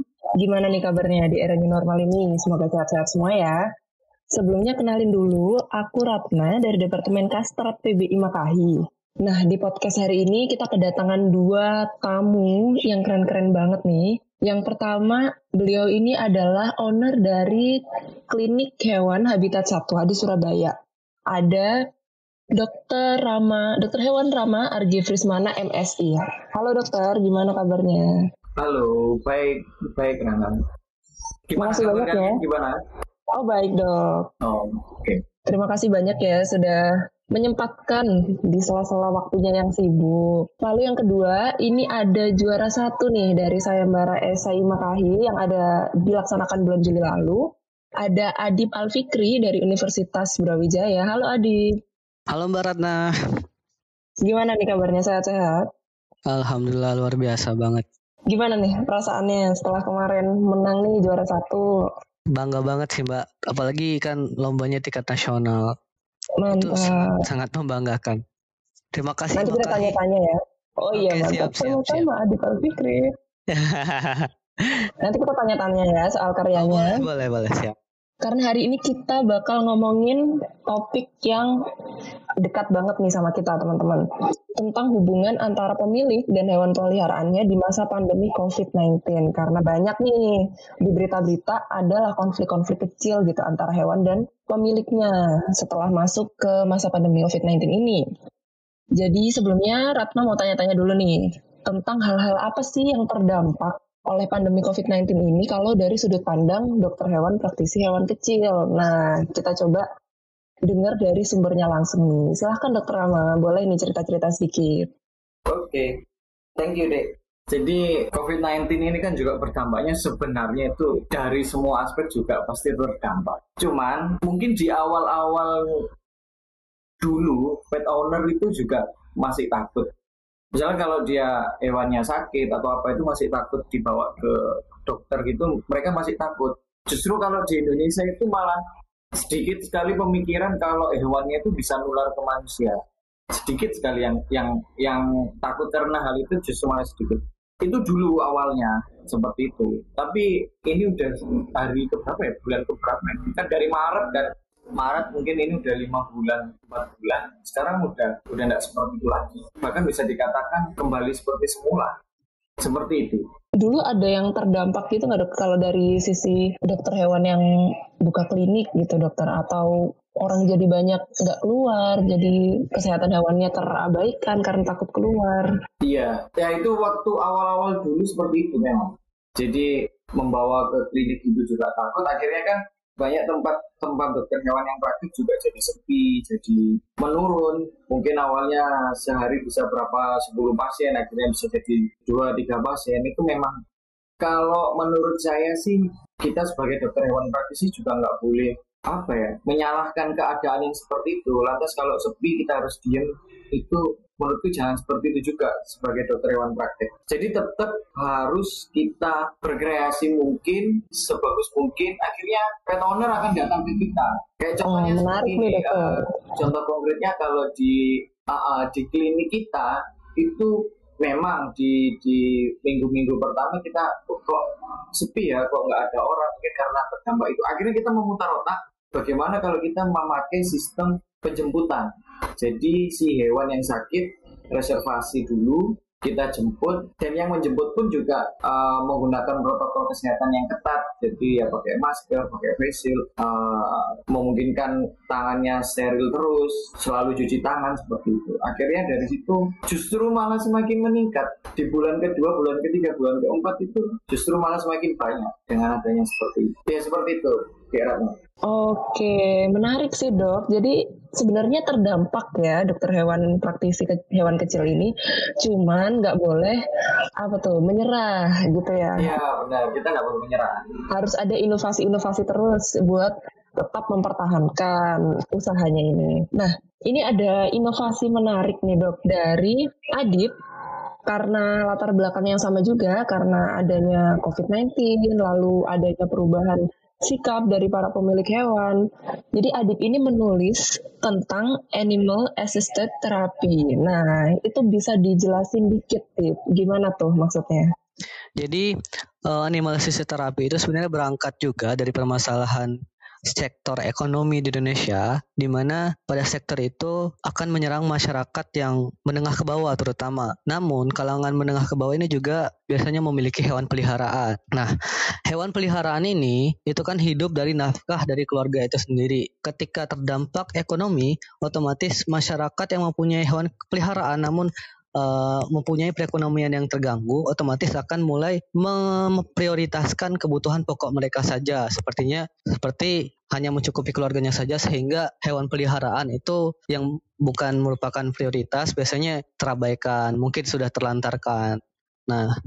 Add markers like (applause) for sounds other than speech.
Gimana nih kabarnya di era new normal ini? Semoga sehat-sehat semua ya. Sebelumnya kenalin dulu, aku Ratna dari Departemen Kastrat PBI Makahi. Nah, di podcast hari ini kita kedatangan dua tamu yang keren-keren banget nih. Yang pertama, beliau ini adalah owner dari klinik hewan Habitat Satwa di Surabaya. Ada Dokter Rama, Dokter Hewan Rama Argi Frismana MSI. Halo dokter, gimana kabarnya? Halo, baik, baik Rana. Terima kasih banyak ya. Gimana? Oh baik dok. Oh, oke. Terima kasih banyak ya sudah menyempatkan di sela-sela waktunya yang sibuk. Lalu yang kedua, ini ada juara satu nih dari sayembara esai Makahi yang ada dilaksanakan bulan Juli lalu. Ada Adib Alfikri dari Universitas Brawijaya. Halo Adib. Halo Mbak Ratna. Gimana nih kabarnya? Sehat-sehat? Alhamdulillah luar biasa banget. Gimana nih perasaannya setelah kemarin menang nih juara satu? Bangga banget sih Mbak. Apalagi kan lombanya tingkat nasional. Mantap. Itu sangat membanggakan. Terima kasih. Nanti kita tanya-tanya ya. Oh iya Oke, mantap. siap, siap, Sama-sama Adib Alfikri. (laughs) Nanti kita tanya-tanya ya soal Oh, karyanya. boleh, boleh, boleh, siap. Karena hari ini kita bakal ngomongin topik yang dekat banget nih sama kita teman-teman. Tentang hubungan antara pemilik dan hewan peliharaannya di masa pandemi COVID-19. Karena banyak nih di berita-berita adalah konflik-konflik kecil gitu antara hewan dan pemiliknya setelah masuk ke masa pandemi COVID-19 ini. Jadi sebelumnya Ratna mau tanya-tanya dulu nih tentang hal-hal apa sih yang terdampak oleh pandemi COVID-19 ini kalau dari sudut pandang dokter hewan praktisi hewan kecil. Nah, kita coba dengar dari sumbernya langsung nih. Silahkan dokter Rama, boleh nih cerita-cerita sedikit. Oke, thank you dek. Jadi COVID-19 ini kan juga berdampaknya sebenarnya itu dari semua aspek juga pasti berdampak. Cuman mungkin di awal-awal dulu pet owner itu juga masih takut. Misalnya kalau dia hewannya sakit atau apa itu masih takut dibawa ke dokter gitu, mereka masih takut. Justru kalau di Indonesia itu malah sedikit sekali pemikiran kalau hewannya itu bisa nular ke manusia. Sedikit sekali yang yang yang takut karena hal itu justru malah sedikit. Itu dulu awalnya seperti itu. Tapi ini udah hari keberapa ya? Bulan keberapa? ya? Kan dari Maret dan Maret mungkin ini udah lima bulan, empat bulan. Sekarang udah udah nggak seperti itu lagi. Bahkan bisa dikatakan kembali seperti semula. Seperti itu. Dulu ada yang terdampak gitu nggak dok? Kalau dari sisi dokter hewan yang buka klinik gitu dokter atau orang jadi banyak nggak keluar, jadi kesehatan hewannya terabaikan karena takut keluar. Iya, ya itu waktu awal-awal dulu seperti itu memang. Jadi membawa ke klinik itu juga takut. Akhirnya kan banyak tempat-tempat dokter hewan yang praktik juga jadi sepi, jadi menurun. Mungkin awalnya sehari bisa berapa 10 pasien, akhirnya bisa jadi 2-3 pasien. Itu memang kalau menurut saya sih kita sebagai dokter hewan praktisi juga nggak boleh apa ya menyalahkan keadaan yang seperti itu. Lantas kalau sepi kita harus diem itu menurutku jangan seperti itu juga sebagai dokter hewan praktek. Jadi tetap harus kita berkreasi mungkin sebagus mungkin. Akhirnya pet owner akan datang ke kita. Kayak contohnya Oh, menarik seperti ini, eh, contoh konkretnya kalau di ah, di klinik kita itu memang di di minggu-minggu pertama kita kok kok sepi ya kok nggak ada orang mungkin karena terdampak itu akhirnya kita memutar otak bagaimana kalau kita memakai sistem penjemputan? Jadi si hewan yang sakit reservasi dulu kita jemput dan yang menjemput pun juga uh, menggunakan protokol kesehatan yang ketat. Jadi ya pakai masker pakai face shield uh, memungkinkan tangannya steril terus selalu cuci tangan seperti itu. Akhirnya dari situ justru malah semakin meningkat. Di bulan kedua bulan ketiga bulan keempat itu justru malah semakin banyak dengan adanya seperti itu. Ya seperti itu kira Oke, menarik sih dok. Jadi sebenarnya terdampak ya dokter hewan praktisi ke- hewan kecil ini, cuman nggak boleh apa tuh menyerah gitu ya. ya benar kita nggak perlu menyerah Harus ada inovasi-inovasi terus buat tetap mempertahankan usahanya ini. Nah, ini ada inovasi menarik nih dok dari Adib karena latar belakang yang sama juga karena adanya COVID-19 lalu adanya perubahan sikap dari para pemilik hewan. Jadi Adib ini menulis tentang animal assisted therapy. Nah, itu bisa dijelasin dikit, Tip. Gimana tuh maksudnya? Jadi uh, animal assisted therapy itu sebenarnya berangkat juga dari permasalahan sektor ekonomi di Indonesia, di mana pada sektor itu akan menyerang masyarakat yang menengah ke bawah terutama. Namun kalangan menengah ke bawah ini juga biasanya memiliki hewan peliharaan. Nah, hewan peliharaan ini itu kan hidup dari nafkah dari keluarga itu sendiri. Ketika terdampak ekonomi, otomatis masyarakat yang mempunyai hewan peliharaan namun uh, mempunyai perekonomian yang terganggu, otomatis akan mulai memprioritaskan kebutuhan pokok mereka saja. Sepertinya seperti hanya mencukupi keluarganya saja sehingga hewan peliharaan itu yang bukan merupakan prioritas biasanya terabaikan, mungkin sudah terlantarkan. Nah,